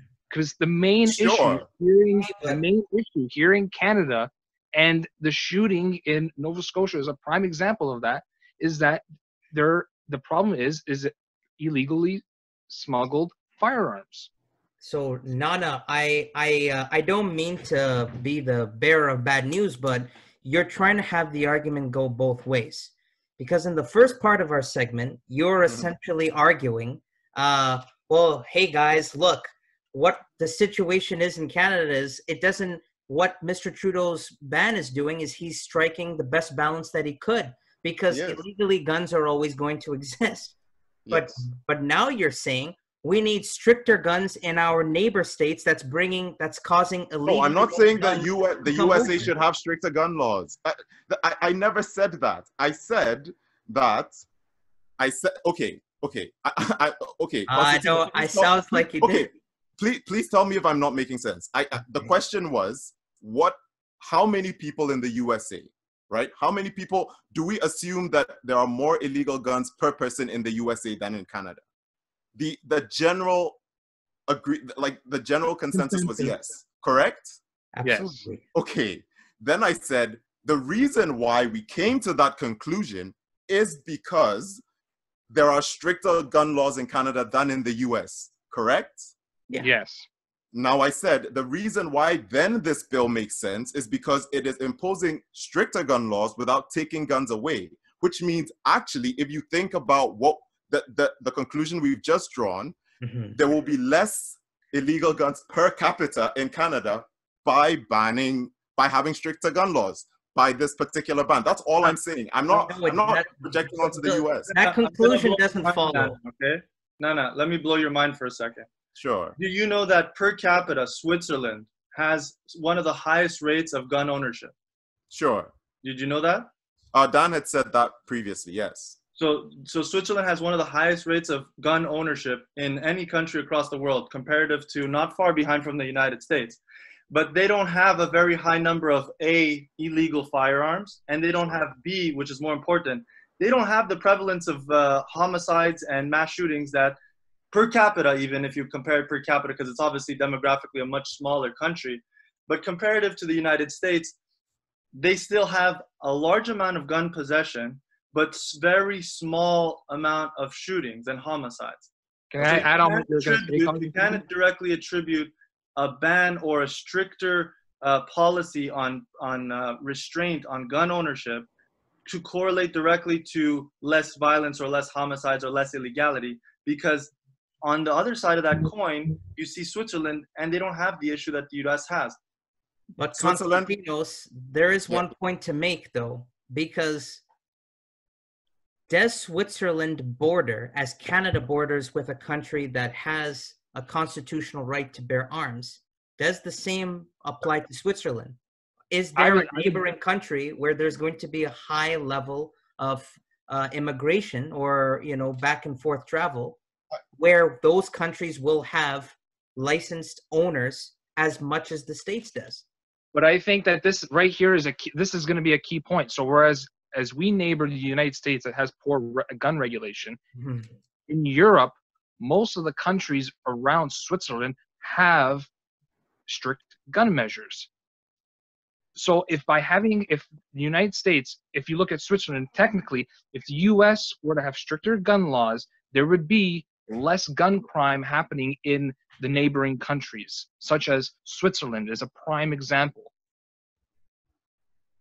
because the main sure. issue here in, the main issue here in Canada and the shooting in Nova Scotia is a prime example of that is that there the problem is is it illegally smuggled firearms. So Nana, I I uh, I don't mean to be the bearer of bad news, but you're trying to have the argument go both ways. Because in the first part of our segment, you're mm-hmm. essentially arguing, uh, well, hey guys, look, what the situation is in Canada is it doesn't what Mr. Trudeau's ban is doing is he's striking the best balance that he could because yes. illegally guns are always going to exist. But yes. but now you're saying we need stricter guns in our neighbor states that's bringing that's causing illegal no i'm not saying that you the usa should have stricter gun laws I, I, I never said that i said that i said okay okay I, I okay i know i sounds like you okay please please tell me if I'm not making sense. I, I the question was what how many people in the USA, right? How many people do we assume that there are more illegal guns per person in the USA than in Canada? The the general agree like the general consensus was yes, correct? Absolutely. Yes. Okay. Then I said the reason why we came to that conclusion is because there are stricter gun laws in Canada than in the US, correct? Yeah. Yes. Now I said the reason why then this bill makes sense is because it is imposing stricter gun laws without taking guns away, which means actually, if you think about what the, the, the conclusion we've just drawn, mm-hmm. there will be less illegal guns per capita in Canada by banning, by having stricter gun laws by this particular ban. That's all I'm saying. I'm not, I'm not that, projecting onto the US. That conclusion doesn't follow. Okay. No, no. Let me blow your mind for a second. Sure. Do you know that per capita, Switzerland has one of the highest rates of gun ownership? Sure. Did you know that? Uh, Dan had said that previously, yes. So, so Switzerland has one of the highest rates of gun ownership in any country across the world, comparative to not far behind from the United States. But they don't have a very high number of A, illegal firearms, and they don't have B, which is more important. They don't have the prevalence of uh, homicides and mass shootings that per capita, even if you compare it per capita, because it's obviously demographically a much smaller country, but comparative to the United States, they still have a large amount of gun possession, but very small amount of shootings and homicides. Can I add on? You can't directly attribute a ban or a stricter uh, policy on on uh, restraint on gun ownership to correlate directly to less violence or less homicides or less illegality because on the other side of that coin, you see Switzerland, and they don't have the issue that the U.S. has. But Konstantinos, there is yeah. one point to make though, because does Switzerland border as Canada borders with a country that has a constitutional right to bear arms? Does the same apply to Switzerland? Is there a neighboring country where there's going to be a high level of uh, immigration or you know back and forth travel where those countries will have licensed owners as much as the states does. But I think that this right here is a key, this is going to be a key point. So whereas as we neighbor the United States that has poor re- gun regulation, mm-hmm. in Europe, most of the countries around Switzerland have strict gun measures. So if by having if the United States, if you look at Switzerland, technically, if the US were to have stricter gun laws, there would be less gun crime happening in the neighboring countries, such as Switzerland is a prime example.